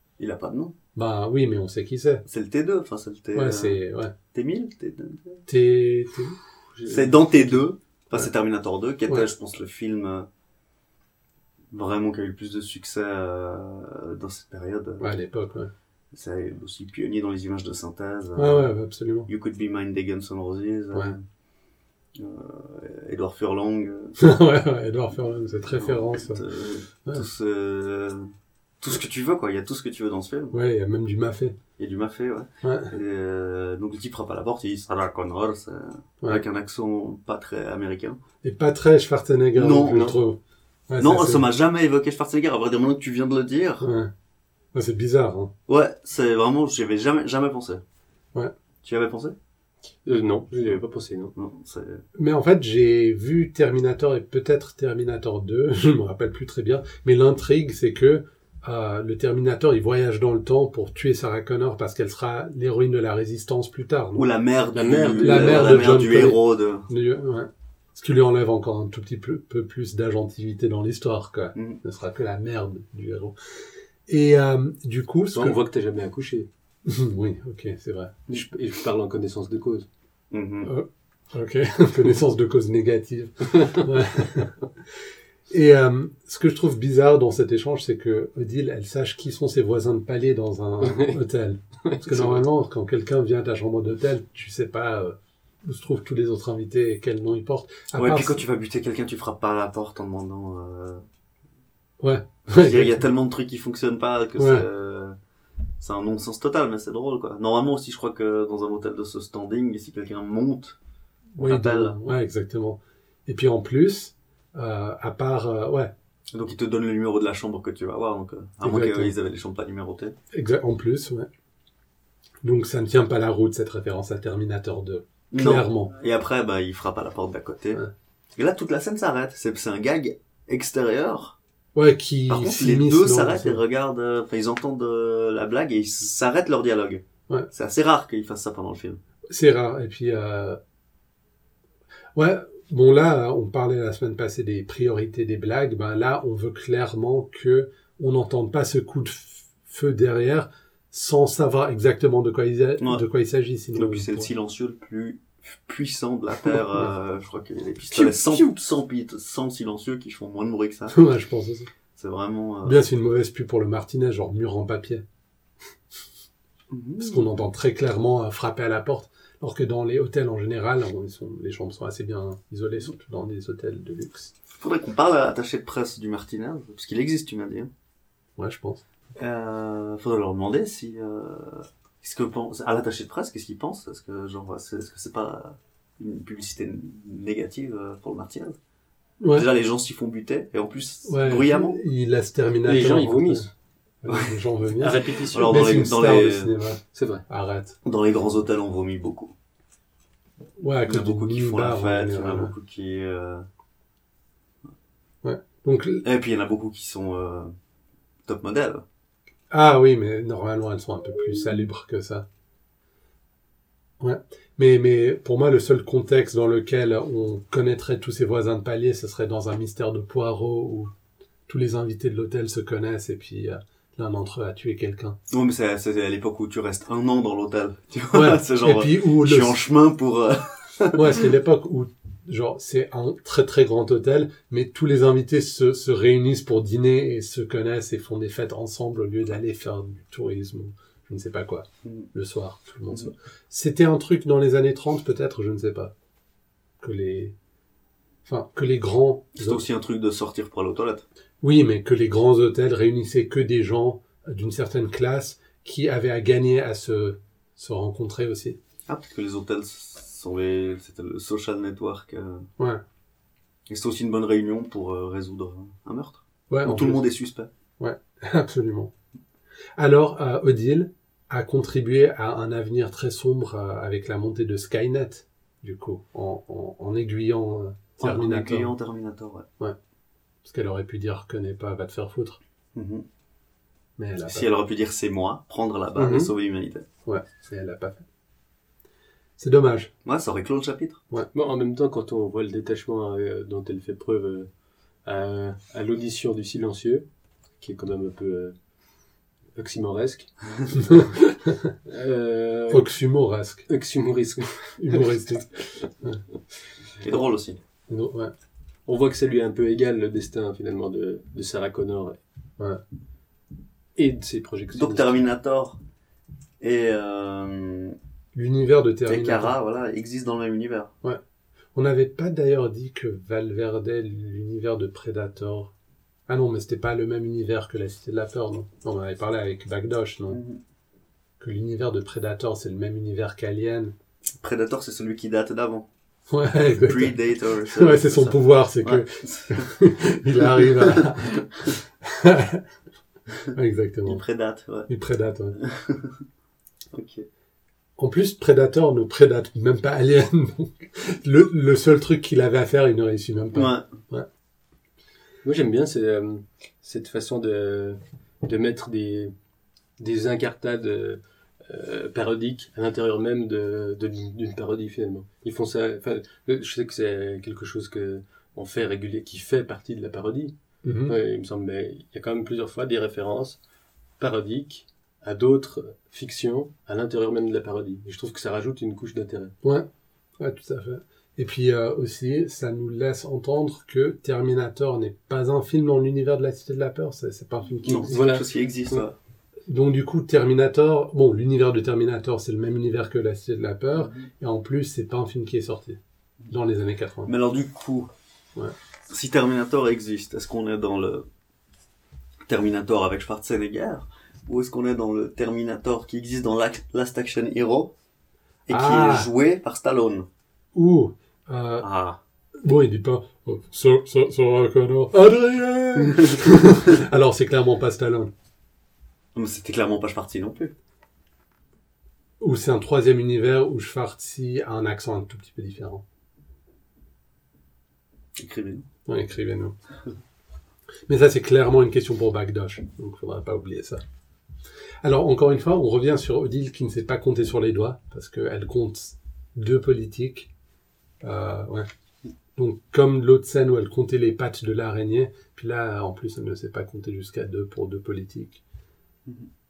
Il a pas de nom. Bah oui, mais on sait qui c'est. C'est le T2. Enfin, c'est le T. Ouais, euh, c'est ouais. T1000. T2. T'es t'es- C'est dans T2. Enfin, c'est Ouais. Terminator 2 qui était, Ouais. je pense, le film euh, vraiment qui a eu le plus de succès euh, dans cette période. ouais, à l'époque. Ouais. C'est aussi pionnier dans les images de synthèse. euh, ouais, ouais, absolument. You Could Be Mine des Guns N' Roses. euh, Ouais. euh, Edward Furlong. euh, ouais, ouais, Edward Furlong, cette référence. euh, Ouais. tout, ce, tout ce que tu veux, quoi. Il y a tout ce que tu veux dans ce film. Ouais, il y a même du mafé. Il y a du mafé, ouais. Ouais. Et, euh, donc le type frappe à la porte, il dit Sarah Connors, euh, Ouais. avec un accent pas très américain. Et pas très Schwarzenegger, Non, je non. trouve. Ouais, non, ça, ça c'est- m'a jamais évoqué Schwarzenegger, à vrai dire, maintenant que tu viens de le dire. Ouais. Ouais, c'est bizarre. Hein. Ouais, c'est vraiment, j'y avais jamais, jamais pensé. Ouais. Tu y avais pensé Euh, non, je n'y avais pas pensé, non. Non, c'est. Mais en fait, j'ai vu Terminator et peut-être Terminator 2, je me rappelle plus très bien. Mais l'intrigue, c'est que euh, le Terminator, il voyage dans le temps pour tuer Sarah Connor parce qu'elle sera l'héroïne de la résistance plus tard. non Ou la mère La du, mère de- la, La mère la de mère John du Connor. héros de. Ouais. Ce qui lui enlève encore un tout petit peu, peu plus d'agentivité dans l'histoire. quoi. Mhm. Ce sera que la merde du héros. Et euh, du coup, ce Parce que- qu'on voit que t'as jamais accouché. oui, ok, c'est vrai. Je, et je parle en connaissance de cause. Mhm. Ok, connaissance de cause négative. Ouais. Et euh, ce que je trouve bizarre dans cet échange, c'est que Odile, elle sache qui sont ses voisins de palier dans un Ouais. hôtel. Parce que C'est vrai. normalement, quand quelqu'un vient à ta chambre d'hôtel, tu sais pas euh, où se trouvent tous les autres invités et quel nom ils portent. À Ouais, part puis quand si- tu vas buter quelqu'un, tu frappes pas à la porte en demandant. euh, Ouais. Je veux dire, Il y a tellement de trucs qui fonctionnent pas que Ouais. c'est, euh, c'est un non-sens total, mais c'est drôle quoi. Normalement aussi, je crois que dans un hôtel de ce standing, si quelqu'un monte, Oui, t'appelle. dans- ouais, exactement. Et puis en plus, euh, à part... euh, ouais, donc il te donne le numéro de la chambre que tu vas avoir. Donc, euh, à moins Exactement. qu'ils avaient les chambres pas numérotées. exa- en plus, ouais. Donc ça ne tient pas la route, cette référence à Terminator 2. Non. Clairement. Et après, bah, il frappe à la porte d'à côté. Ouais. Et là, toute la scène s'arrête. C'est, c'est un gag extérieur. Ouais, qui Par contre, les s'immisce deux dans- s'arrêtent et regardent. euh, Enfin, ils entendent euh, la blague et ils s'arrêtent leur dialogue. Ouais. C'est assez rare qu'ils fassent ça pendant le film. C'est rare. Et puis, euh, ouais, bon là, on parlait la semaine passée des priorités des blagues. Ben là, on veut clairement que on n'entende pas ce coup de f- feu derrière sans savoir exactement de quoi il, a- Ouais. de quoi il s'agit. Sinon, Donc, c'est le silencieux le plus puissant de la Terre. euh, je crois qu'il y a des Piou, pistolets sans, piou. sans, pit- sans silencieux qui font moins de bruit que ça. Ouais, je pense aussi. C'est vraiment. euh, Bien, c'est une mauvaise pub pour le martinet, genre mur en papier. Parce qu'on entend très clairement euh, frapper à la porte. Alors que dans les hôtels en général, on- ils sont- les chambres sont assez bien isolées, surtout dans des hôtels de luxe. Faudrait qu'on parle à l'attaché de presse du Martinez, parce qu'il existe, tu m'as dit. hein. Ouais, je pense. Euh, faudrait leur demander si. Euh, ce que pense à l'attaché de presse, qu'est-ce qu'il pense Est-ce que genre, c'est- est-ce que c'est pas une publicité n- négative euh, pour le Martinez Ouais. Déjà, les gens s'y font buter, et en plus Ouais, bruyamment. Il laisse Terminator. Les gens, ils hein. vomissent. Ouais, les gens À vomissent. répétition. Alors, Mais dans c'est les- une dans star les- de cinéma. C'est vrai. Arrête. Dans les grands hôtels, on vomit beaucoup. Ouais, à Il y en cause a du beaucoup qui font la minibar, en fête, il y en a général. beaucoup qui. euh, Donc, Et puis il y en a beaucoup qui sont euh, top modèles. Ah oui, mais normalement elles sont un peu plus salubres que ça. Ouais. Mais, mais pour moi, le seul contexte dans lequel on connaîtrait tous ses voisins de palier, ce serait dans un mystère de Poirot où tous les invités de l'hôtel se connaissent et puis euh, l'un d'entre eux a tué quelqu'un. Non, mais c'est c'est à l'époque où tu restes un an dans l'hôtel. Tu vois, Ouais. c'est genre. euh, et puis où Je le... suis en chemin pour. euh, ouais, c'est l'époque où genre c'est un très très grand hôtel, mais tous les invités se, se réunissent pour dîner et se connaissent et font des fêtes ensemble au lieu d'aller faire du tourisme ou je ne sais pas quoi Mm. le soir. Tout le monde. se- C'était un truc dans les années 30 peut-être, je ne sais pas. Que les enfin que les grands C'est aussi un truc de sortir pour aller aux toilettes. oui, mais que les grands hôtels réunissaient que des gens d'une certaine classe qui avaient à gagner à se se rencontrer aussi. Ah, parce que les hôtels sont les. C'était le social network. euh, Ouais. Et c'est aussi une bonne réunion pour euh, résoudre un meurtre. Ouais, où en tout le plus. monde est suspect. Absolument. Alors, euh, Odile a contribué à un avenir très sombre euh, avec la montée de Skynet, du coup, en, en- en aiguillant euh, Terminator. Terminator. Terminator, ouais. Parce qu'elle aurait pu dire que n'est pas, va te faire foutre. Mhm. Mais elle a Si pas, elle aurait pu dire c'est moi, prendre la barre et Mhm. sauver l'humanité. ouais, mais elle l'a pas fait. C'est dommage. Ouais, ça aurait clos le chapitre. Bon, en même temps, quand on voit le détachement euh, dont elle fait preuve euh, à, à l'audition du silencieux, qui est quand même un peu euh, oxymoresque, euh, Oxymoresque, oxymorisque, humoristique. Et drôle aussi. Non, ouais. on voit que ça lui est un peu égal le destin finalement de, de Sarah Connor Ouais. et de ses projections. Donc Terminator et, euh, L'univers de et Terminator. Kara, voilà, existent dans le même univers. On n'avait pas d'ailleurs dit que Valverde, l'univers de Predator. Ah non, mais c'était pas le même univers que la Cité de la Peur, non On en avait parlé avec Bagdosh, non que l'univers de Predator, c'est le même univers qu'Alien. Predator, c'est celui qui date d'avant. Ouais, exactement. Predator. Ouais, c'est son euh, ça. pouvoir, c'est que Ouais. il arrive à... Ouais, Il exactement. prédate, ouais. Il prédate, ouais. Ok. En plus, Predator ne prédate même pas Alien. donc le, le seul truc qu'il avait à faire, il ne réussit même pas. Ouais. Moi j'aime bien c'est, euh, cette façon de, de mettre des, des incartades euh, euh, parodiques à l'intérieur même de, de- d'une parodie finalement. Ils font ça. enfin, le- Je sais que c'est quelque chose que on fait régulier, qui fait partie de la parodie. Mhm. Ouais, il me semble, mais il y a quand même plusieurs fois des références parodiques à d'autres fictions à l'intérieur même de la parodie. Et je trouve que ça rajoute une couche d'intérêt. Ouais, ouais, tout à fait. Et puis euh, aussi, ça nous laisse entendre que Terminator n'est pas un film dans l'univers de la Cité de la Peur. C'est c'est pas un film qui Non, existe. c'est Voilà. quelque chose qui existe. Ouais. ouais. Donc du coup, Terminator, bon, l'univers de Terminator, c'est le même univers que la Cité de la Peur, et en plus, c'est pas un film qui est sorti dans les années 80. Mais alors du coup, Ouais. si Terminator existe, est-ce qu'on est dans le Terminator avec Schwarzenegger ou est-ce qu'on est dans le Terminator qui existe dans l'ac- Last Action Hero et Ah. qui est joué par Stallone Ou, euh, Ah, bon, il dit pas, oh, sur, sur, sur un connard, Adrien Alors, c'est clairement pas Stallone. mais c'était clairement pas Schwarzy non plus. Ou c'est un troisième univers où Schwarzy a un accent un tout petit peu différent. Écrivez-nous. Ouais, écrivez-nous. Mais ça, c'est clairement une question pour Bagdosh, donc faudra pas oublier ça. Alors, encore une fois, on revient sur Odile qui ne sait pas compter sur les doigts, parce qu'elle compte deux politiques. Euh, ouais. Donc, comme l'autre scène où elle comptait les pattes de l'araignée, puis là, en plus, elle ne sait pas compter jusqu'à deux pour deux politiques.